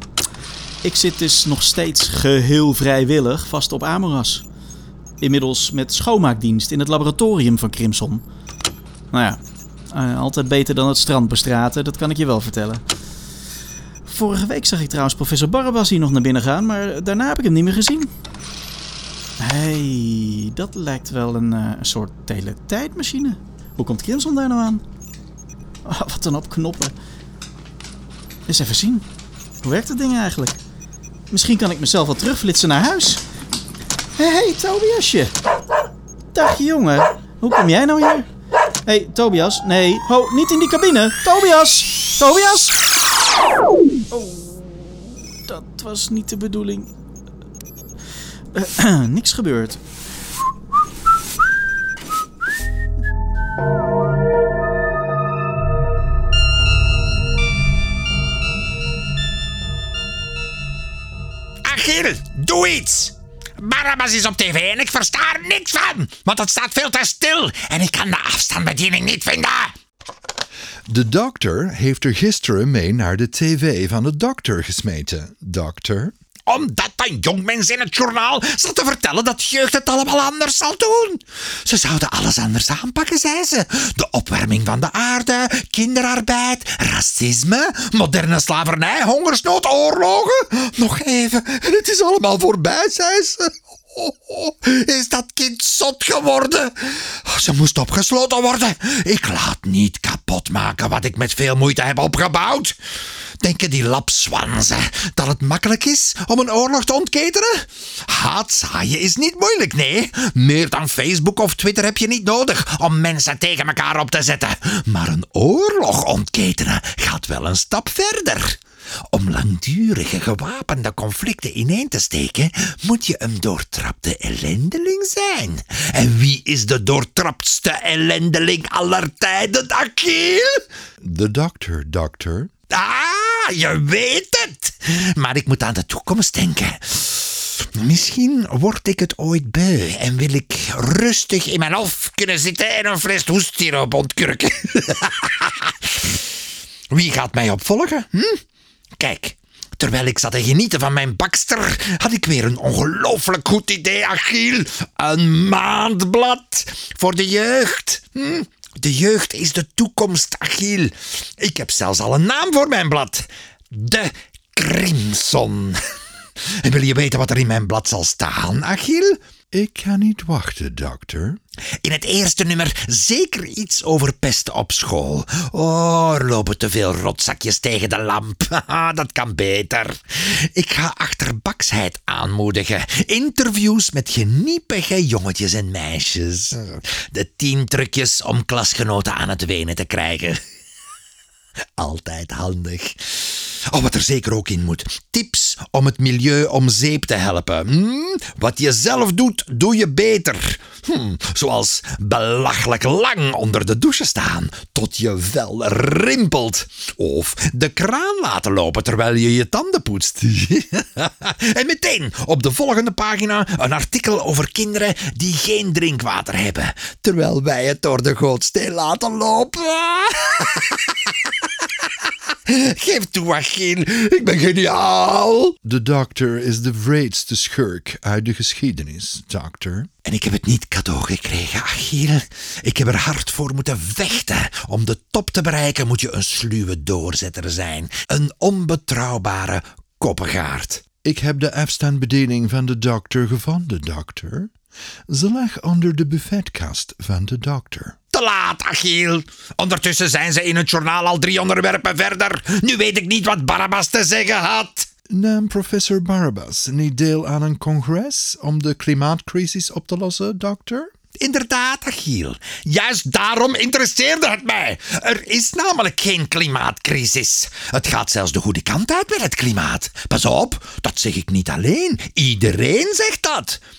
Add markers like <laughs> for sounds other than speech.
ik zit dus nog steeds geheel vrijwillig vast op Amoras. Inmiddels met schoonmaakdienst in het laboratorium van Crimson. Nou ja, eh, altijd beter dan het strand bestraten, dat kan ik je wel vertellen. Vorige week zag ik trouwens professor Barabbas hier nog naar binnen gaan, maar daarna heb ik hem niet meer gezien. hey, dat lijkt wel een, een soort teletijdmachine. Hoe komt Crimson daar nou aan? Oh, wat een op knoppen. Eens even zien. Hoe werkt dat ding eigenlijk? Misschien kan ik mezelf wel terugflitsen naar huis. Hé, hey, hey, Tobiasje. Dag jongen. Hoe kom jij nou hier? Hé, hey, Tobias. Nee. Ho, niet in die cabine. Tobias. Tobias. Oh, dat was niet de bedoeling. <clears throat> Niks gebeurd. Doe iets! Barabbas is op tv en ik versta er niks van, want het staat veel te stil en ik kan de afstandsbediening niet vinden. De dokter heeft er gisteren mee naar de tv van de dokter gesmeten. Dokter? Omdat een jongmens in het journaal zat te vertellen dat jeugd het allemaal anders zal doen. Ze zouden alles anders aanpakken, zei ze. De opwarming van de aarde, kinderarbeid, racisme, moderne slavernij, hongersnood, oorlogen. Nog even en het is allemaal voorbij, zei ze. <laughs> Is dat kind zot geworden? Ze moest opgesloten worden. Ik laat niet kapot maken wat ik met veel moeite heb opgebouwd. Denken die lapswanzen dat het makkelijk is om een oorlog te ontketenen? Haatzaaien is niet moeilijk, nee. Meer dan Facebook of Twitter heb je niet nodig om mensen tegen elkaar op te zetten. Maar een oorlog ontketenen gaat wel een stap verder. Om langdurige gewapende conflicten ineen te steken, moet je een doortrapte ellendeling zijn. En wie is de doortraptste ellendeling aller tijden, Achille? De dokter, dokter. Ah, je weet het. Maar ik moet aan de toekomst denken. Misschien word ik het ooit beu en wil ik rustig in mijn hof kunnen zitten en een fles hoestsiroop ontkurken. <laughs> Wie gaat mij opvolgen? Hm? Kijk, terwijl ik zat te genieten van mijn bakster, had ik weer een ongelooflijk goed idee, Achille. Een maandblad voor de jeugd. Hm? De jeugd is de toekomst, Achille. Ik heb zelfs al een naam voor mijn blad. De Crimson. <laughs> En wil je weten wat er in mijn blad zal staan, Achille? Ik kan niet wachten, dokter. In het eerste nummer zeker iets over pesten op school. Oh, er lopen te veel rotzakjes tegen de lamp. <laughs> Dat kan beter. Ik ga achterbaksheid aanmoedigen. Interviews met geniepige jongetjes en meisjes. De tien trucjes om klasgenoten aan het wenen te krijgen. <laughs> Altijd handig. Oh, wat er zeker ook in moet. Tips om het milieu om zeep te helpen. Hm? Wat je zelf doet, doe je beter. Hm, zoals belachelijk lang onder de douche staan tot je vel rimpelt. Of de kraan laten lopen terwijl je je tanden poetst. <laughs> en meteen op de volgende pagina een artikel over kinderen die geen drinkwater hebben. Terwijl wij het door de gootsteen laten lopen. <laughs> Geef toe, Achille. Ik ben geniaal. De dokter is de wreedste schurk uit de geschiedenis, dokter. En ik heb het niet cadeau gekregen, Achille. Ik heb er hard voor moeten vechten. Om de top te bereiken moet je een sluwe doorzetter zijn. Een onbetrouwbare koppengaard. Ik heb de afstandsbediening van de dokter gevonden, dokter. Ze lag onder de buffetkast van de dokter. Te laat, Achille. Ondertussen zijn ze in het journaal al drie onderwerpen verder. Nu weet ik niet wat Barabbas te zeggen had. Nam professor Barabbas niet deel aan een congres om de klimaatcrisis op te lossen, dokter? Inderdaad, Achille. Juist daarom interesseerde het mij. Er is namelijk geen klimaatcrisis. Het gaat zelfs de goede kant uit met het klimaat. Pas op, dat zeg ik niet alleen. Iedereen zegt dat.